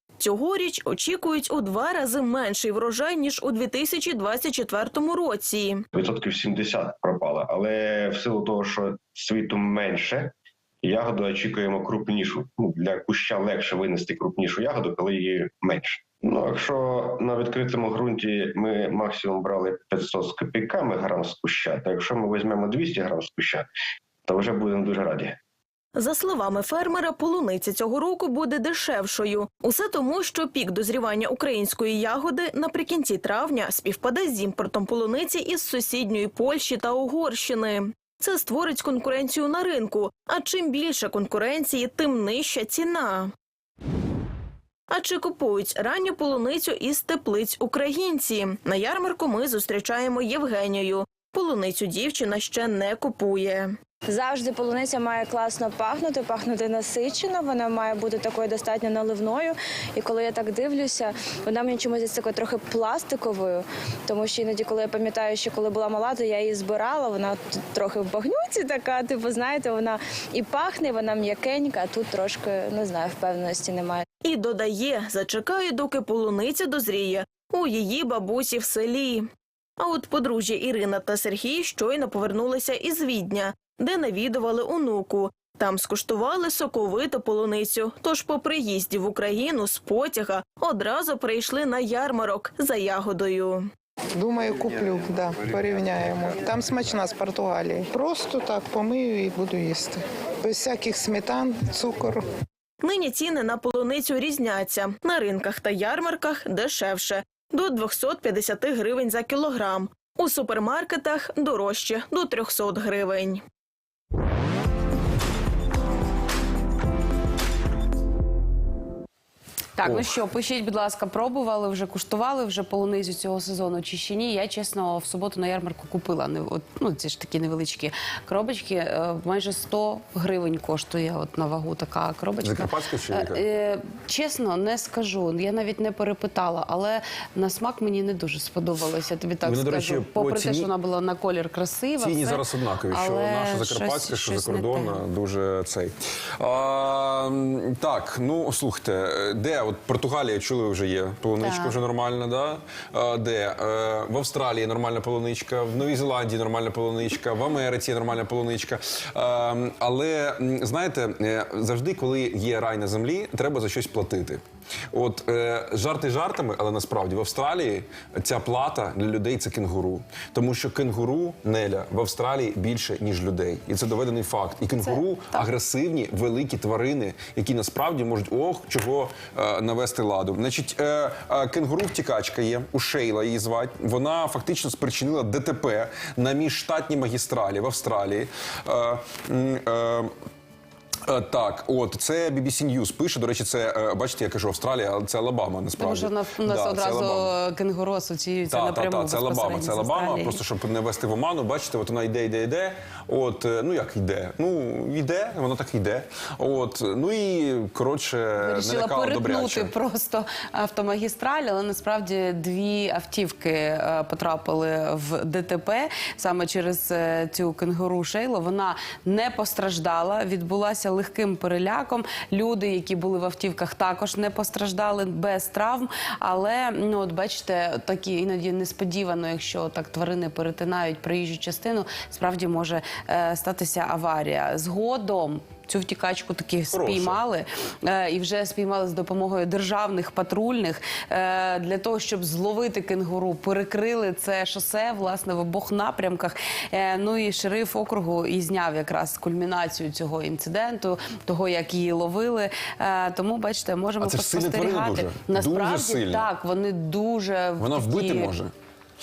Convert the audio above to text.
Цьогоріч очікують у два рази менший врожай ніж у 2024 році. відсотків 70 пропало. Але в силу того, що світу менше, ягоду очікуємо крупнішу. Ну, для куща легше винести крупнішу ягоду, коли її менше. Ну, якщо на відкритому ґрунті ми максимум брали 500 з копійками грам з куща, то якщо ми візьмемо 200 грам з куща, то вже будемо дуже раді. За словами фермера, полуниця цього року буде дешевшою. Усе тому, що пік дозрівання української ягоди наприкінці травня співпаде з імпортом полуниці із сусідньої Польщі та Угорщини. Це створить конкуренцію на ринку. А чим більше конкуренції, тим нижча ціна. А чи купують ранню полуницю із теплиць українці? На ярмарку ми зустрічаємо Євгенію. Полуницю дівчина ще не купує. Завжди полуниця має класно пахнути, пахнути насичено. Вона має бути такою достатньо наливною. І коли я так дивлюся, вона мені чомусь такою трохи пластиковою. Тому що іноді, коли я пам'ятаю, що коли була мала, то я її збирала. Вона тут трохи в багнюці така. Типу, знаєте, вона і пахне, вона м'якенька. А тут трошки не знаю, впевненості немає. І додає, зачекає, доки полуниця дозріє у її бабусі в селі. А от подружжя Ірина та Сергій щойно повернулися із Відня, де навідували онуку. Там скуштували соковиту полуницю. Тож по приїзді в Україну з потяга одразу прийшли на ярмарок за ягодою. Думаю, куплю, да, порівняємо. Там смачна з Португалії. Просто так помию і буду їсти. Без всяких сметан, цукор. Нині ціни на полуницю різняться. На ринках та ярмарках дешевше до 250 гривень за кілограм. У супермаркетах дорожче до 300 гривень. Так, ну що, пишіть, будь ласка, пробували вже, куштували вже полуницю цього сезону чи ще ні? Я чесно в суботу на ярмарку купила не от, ну ці ж такі невеличкі коробочки. е, Майже 100 гривень коштує от на вагу така коробочка. Закарпатська чи Е, яка? е, Чесно, не скажу. Я навіть не перепитала, але на смак мені не дуже сподобалося. Тобі так Вони, до скажу. речі, по Попри те, ціні- що вона була на колір красива. Ціні все, зараз однакові, що але наша щось- закарпатська, що щось не закордонна, дуже цей. А, м, так, ну слухайте, де от Португалія чули вже є полуничка, Так. вже нормальна, да? А, де? Е, в Австралії нормальна полуничка, в Новій Зеландії нормальна полуничка, в Америці нормальна полуничка. А, але знаєте, е, завжди, коли є рай на землі, треба за щось платити. От е, жарти жартами, але насправді в Австралії ця плата для людей це кенгуру. Тому що кенгуру Неля в Австралії більше ніж людей, і це доведений факт. І кенгуру агресивні великі тварини, які насправді можуть ох чого е, навести ладу. Значить, е, е, кенгуру втікачка є у Шейла її звать. Вона фактично спричинила ДТП на міжштатній магістралі в Австралії. Е, Е, Так, от це BBC News пише. До речі, це е, бачите, я кажу Австралія, але це Алабама Тому насправді. що на- у нас Да, одразу кенгуру асоціюється Та, та, та, це Алабама, це Алабама, просто щоб не вести в оману. Бачите, от вона йде, йде, йде. От, е, ну як йде? Ну, йде, воно так йде. От, ну і коротше, не Вирішила добряче. просто автомагістраль, але насправді дві автівки е, потрапили в ДТП саме через е, цю кенгуру Шейло. Вона не постраждала, відбулася легким переляком. Люди, які були в автівках, також не постраждали без травм. Але ну от бачите, такі іноді несподівано, якщо так тварини перетинають проїжджу частину, справді може е, статися аварія. Згодом. Цю втікачку таки Хороше. спіймали е, і вже спіймали з допомогою державних патрульних е, для того, щоб зловити кенгуру. Перекрили це шосе власне в обох напрямках. Е, ну і шериф округу і зняв якраз кульмінацію цього інциденту, того як її ловили. Е, тому бачите, можемо А це поспостерігати. дуже? Дуже Насправді сильні. так, вони дуже Вона такі... вбити може.